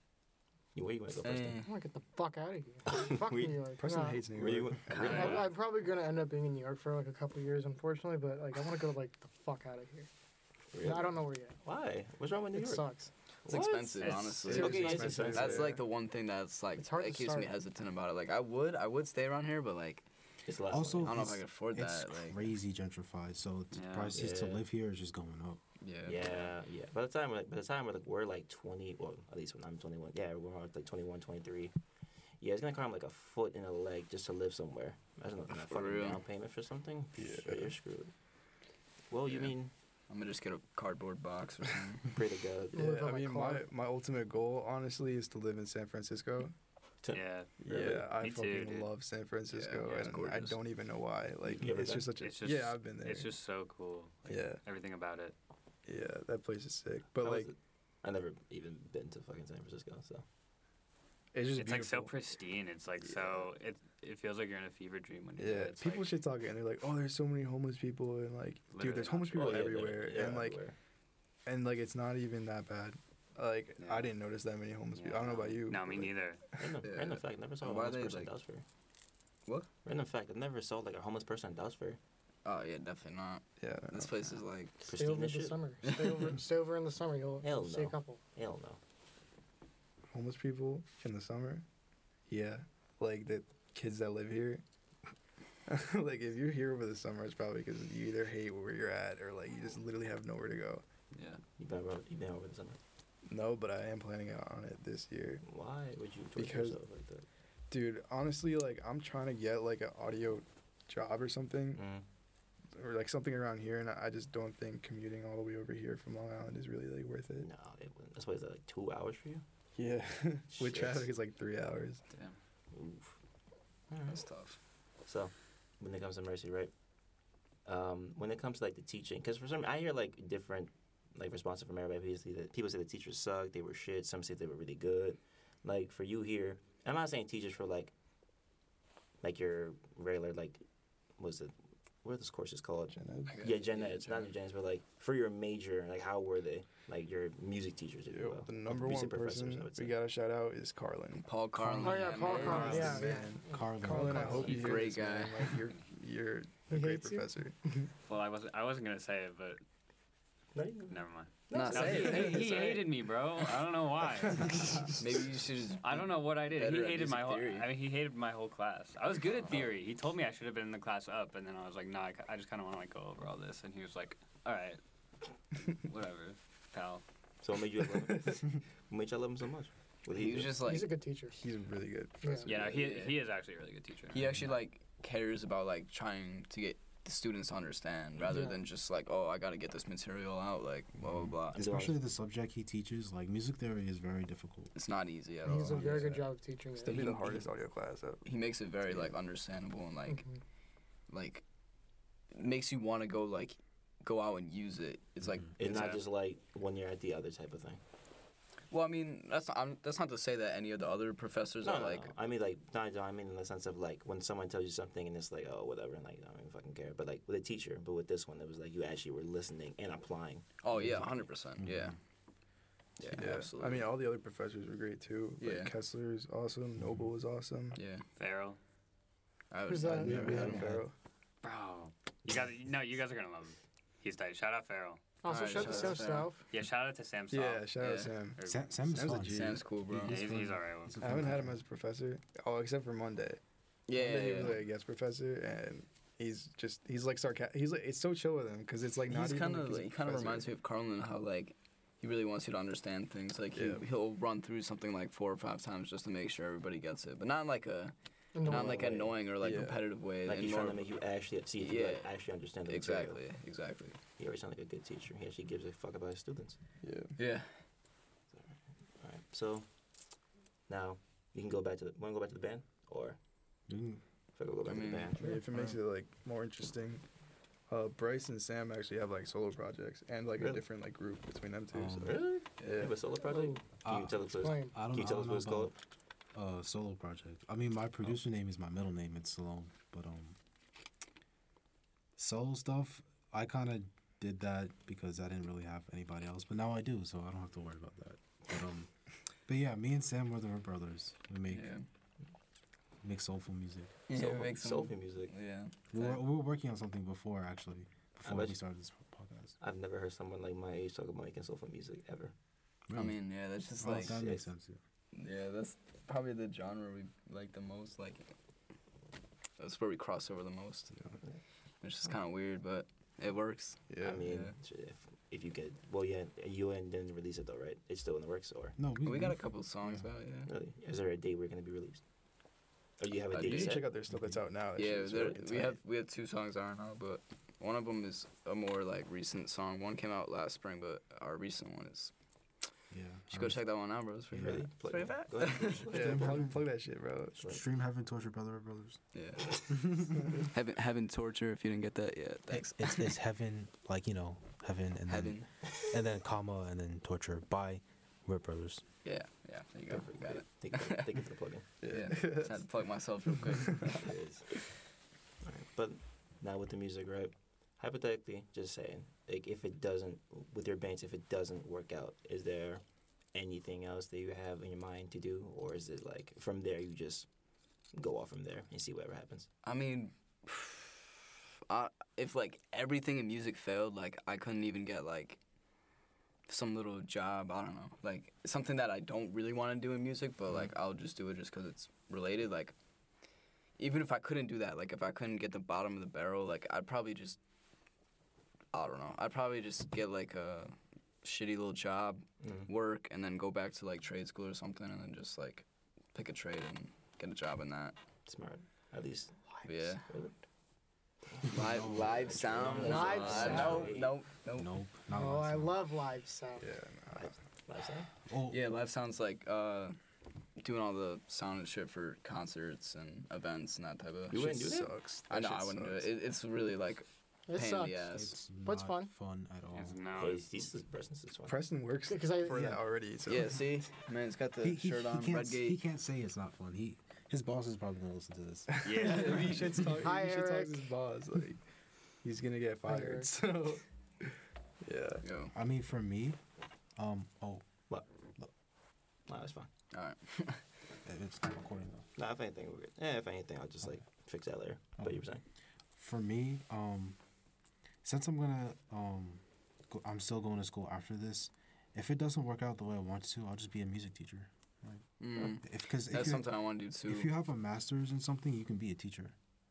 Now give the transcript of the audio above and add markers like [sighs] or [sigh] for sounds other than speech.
You, where you want to go first? then? Eh, I'm gonna get the fuck out of here. fuck We- New York. Preston Nah. hates New Where you York. wa- I, really? Yeah. I'm probably gonna end up being in New York for like a couple years, unfortunately. But like, I want to go like the fuck out of here. Really? I don't know where yet. Why? What's wrong with New It York? sucks. it's What? expensive, It's- honestly. It's Okay, it's expensive expensive. That's there. like the one thing that's like It's hard it to keeps me start. hesitant about it. Like I would, I would stay around here, but like It's a lot. of Also- I don't know if It's- I could afford It's that. Like crazy gentrified. So the Yeah. prices to Yeah. live here is just going up. yeah, money. Yeah, yeah. By the time, like, by the time we're like, we're like 20, well, at least when I'm 21, yeah, we're around, like 21, 23. Yeah, it's gonna come like a foot and a leg just to live somewhere. Imagine like a For fucking real. down payment for something. Yeah. Shit, you're screwed. Well, you Yeah. mean I'm gonna just get a cardboard box or something. [laughs] pray to God. [laughs] You live Yeah, I on my mean, my, car. my ultimate goal, honestly, is to live in San Francisco. To- Yeah. Really? Yeah, I Me too, fucking dude. love San Francisco, yeah, it's and I gorgeous. don't even know why. Like, You ever it's been? just such a It's just- yeah. I've been there. It's just so cool. Like, Yeah. Everything about it. yeah, that place is sick. But I was- like, I never even been to fucking San Francisco, so it's just It's like beautiful. so pristine. It's like so. It it feels like you're in a fever dream when you're yeah, there. It's people like, should talk it, and they're like, "Oh, there's so many homeless people," and like, dude, Literally there's not homeless true. people Oh, yeah, they're- everywhere, yeah, and like, everywhere. and like, it's not even that bad. Like, Yeah. I didn't notice that many homeless yeah, people. I don't know no. about you. No, but, me like, neither. Random, [laughs] Yeah. random fact, never saw a And why homeless they, person like- in Dallas Fair. What? Random fact, I never saw like a homeless person in Dallas Fair. Oh yeah, definitely not. Yeah, I don't This know. place is like Stay Pristine over as the shit. summer. Stay over, stay over in the summer. You'll Hell see no. a couple. Hell no. homeless people in the summer. Yeah, like the kids that live here. [laughs] like if you're here over the summer, it's probably because you either hate where you're at or like you just literally have nowhere to go. yeah. You've been over, you've been over the summer. No, but I am planning on it this year, Why would you torture Because- yourself like that? dude. Honestly, like I'm trying to get like an audio job or something, Mm. or like something around here, and I I just don't think commuting all the way over here from Long Island is really like worth it. No, it wouldn't. That's why it's like two hours for you. Yeah, [laughs] Shit. with traffic it's like three hours. Damn. Oof. Alright. That's tough. So, when it comes to mercy, right? Um, when it comes to like the teaching, because for some, I hear like different like responses from everybody. People say that people say the teachers suck, they were shit. Some say they were really good. Like for you here, I'm not saying teachers for like like your regular like was it what what are those courses called? Gen Ed. Yeah, gen eds, not the gen eds, but like for your major, like how were they? Like your music teachers, if you Yo, will. the Or number one music professors, person I would we say. gotta shout out is Carlin. Paul Carlin. Oh, yeah, Paul man. Carlin, Carlin's yeah, the yeah. man. Carlin. Carlin, I hope you He's hear great this, man. guy. Like, [laughs] [laughs] you're you're a He great hates you? professor. Well, I wasn't. I wasn't gonna say it, but No, you never mind. Not No, saying it. he, he hated me, bro. I don't know why. Maybe you should. just I don't know what I did. Better He at hated my music whole. theory. I mean, he hated my whole class. I was good at theory. He told me I should have been in the class up, and then I was like, "No, I, ca- I just kind of want to like go over all this." And he was like, "All right, whatever, pal." So what made you love [laughs] him? what made y'all love him so much? What did He was do? just like He's a good teacher. He's a really good professor. Yeah, no, he Yeah. he is actually a really good teacher. he actually like cares about like trying to get the students to understand rather Yeah. than just like oh I gotta get this material out like blah blah blah. Is there Especially the subject he teaches, like music theory is very difficult. It's not easy at He's a all. very good yeah. job of teaching. It's it. definitely the hardest audio class. Up. He makes it very like understandable and like Mhm. like makes you want to go like go out and use it. It's like It's not Yeah. just like one year at the other type of thing. well I mean that's not, I'm, that's not to say that any of the other professors No, are no, like no. I mean, like, no, no, I mean, in the sense of like when someone tells you something and it's like, oh, whatever, and like, I don't even fucking care. But like with a teacher, but with this one, it was like you actually were listening and applying. oh yeah 100 percent yeah. yeah Yeah, absolutely I mean, all the other professors were great too. Like Yeah. Mm-hmm. Kessler is awesome. Noble was awesome. yeah Farrell, I Who's was that? I We, never we had had him. Pharaoh. bro. You guys, no, you guys are gonna love him. He's tight. Shout out Farrell. Also, Alright, shout out to shout Sam out Stauf. Yeah, shout out to Sam. Saul. Yeah, shout Yeah. out Sam. Or- Sam, Sam is Sam's a [laughs] fun. G. Sam's cool bro Yeah, he's, fun. he's alright with He's a I fun haven't had teacher. him as a professor. Oh, except for Monday. yeah, Monday he yeah, was like a guest professor, and he's just he's like sarcastic. He's like it's so chill with him because it's like not he's even kind like, of he's a like, he kind of professor. reminds me of Carlin how like he really wants you to understand things. Like he, Yeah. he'll run through something like four or five times just to make sure everybody gets it, but not in, like a not Annoying. in, like way. annoying or like Yeah. repetitive way. Like and he's trying more- to make you actually see if you like, Yeah. actually understand the material. exactly, exactly. He always sounds like a good teacher. He actually gives a fuck about his students. Yeah. Yeah, All right. So now you can go back to the. Want to go back to the band or Mm. if I go back I to mean, the band? I mean, if it makes Yeah. it like more interesting, uh, Bryce and Sam actually have like solo projects and like a Really? different like group between them two. Um, so, Really? You yeah. have a solo project? Can you tell Uh, us what it's, Explain. I don't, can you know- tell I us don't what it's know about- called? uh, solo project. I Oh. mean, my producer name is my middle name. It's Salone, but um, soul stuff. I kind of did that because I didn't really have anybody else, but now I do, so I don't have to worry about that. But um, but yeah, me and Sam were the brothers. We yeah. make make soulful music. Yeah, soulful, we make some- soulful music. yeah. We were, we were working on something before actually, before bet we you- started this podcast. I've never heard someone like my age talk about making soulful music ever. I Really? mean, yeah, that's just Oh, like that makes sense. Yeah. yeah, that's probably the genre we like the most. Like that's where we cross over the most. Yeah. Which is kind of weird, but it works. Yeah. I mean, Yeah. sh- if if you could, well, yeah, you and didn't release it though, right? It's still in the works, or No, we, We got a we've- couple songs out. Yeah. really? Is there a date we're gonna be released? Or you have a Mm-hmm. Uh, date you should set? check out their stuff that's out now. That Yeah, shit is there, fucking we tight. have we have two songs out now, but one of them is a more like recent song. One came out last spring, but our recent one is. Yeah. You should go I check that one out, bro. It's pretty Really? good. Plug Play it. that. Go [laughs] ahead. [laughs] Yeah, plug, plug that shit, bro. was- Stream having torture brother brothers. Yeah. heaven, heaven torture. If you didn't get that yet, thanks. It's, it's heaven, like you know, heaven and then Heaven. and then comma and then torture by Rip Brothers. Yeah, yeah. There you go. Perfect. Got it. Thank you, thank you for the plug-in. Yeah. Just had to plug myself real quick. It is. Alright, But now with the music, right? Hypothetically, just saying, like if it doesn't with your bands, if it doesn't work out, is there anything else that you have in your mind to do, or is it like from there you just go off from there and see whatever happens? I mean, [sighs] I, if like everything in music failed, like I couldn't even get like some little job. I don't know, like something that I don't really want to do in music, but like I'll just do it just because it's related. Like even if I couldn't do that, like if I couldn't get the bottom of the barrel, like I'd probably just I don't know. I'd probably just get like a shitty little job, work, and then go back to like trade school or something, and then just like pick a trade and get a job in that. Smart, at least. But yeah. Really? Live, live sound. is Live on. sound. No, no, no. Nope. Not Oh, I last time. love live sound. Yeah, nah. Last time? Oh, Yeah, live sounds like uh, doing all the sound and shit for concerts and events and that type of. You shit. wouldn't do Shit that? sucks. I know That I shit wouldn't do sucks. it. it. It's really like It pain in the sucks. ass. but What's fun? Fun at all. It's no, Hey, it's- these is Preston's is fun. Preston works 'Cause I- for yeah. that already. So. Yeah, see, man, it's got the He, he, shirt on. he, can't, s- he Redgate. can't say it's not fun. He his boss is probably gonna listen to this. [laughs] yeah. [laughs] he should talk. Hi, he should talk Eric. to his boss. Like, he's gonna get fired. Fired. So [laughs] yeah, Yo, I mean, for me, um, oh, Nah, that's fine. all right. it- it's not recording though. Nah, if anything, we're good. Yeah, if anything, I'll just like fix that later. But Okay. you were saying, For me, um, since I'm gonna, um, go, I'm still going to school after this. If it doesn't work out the way I want to, I'll just be a music teacher. Mm, If because if, that's you- something I want to do if you too. have a master's in something, you can be a teacher.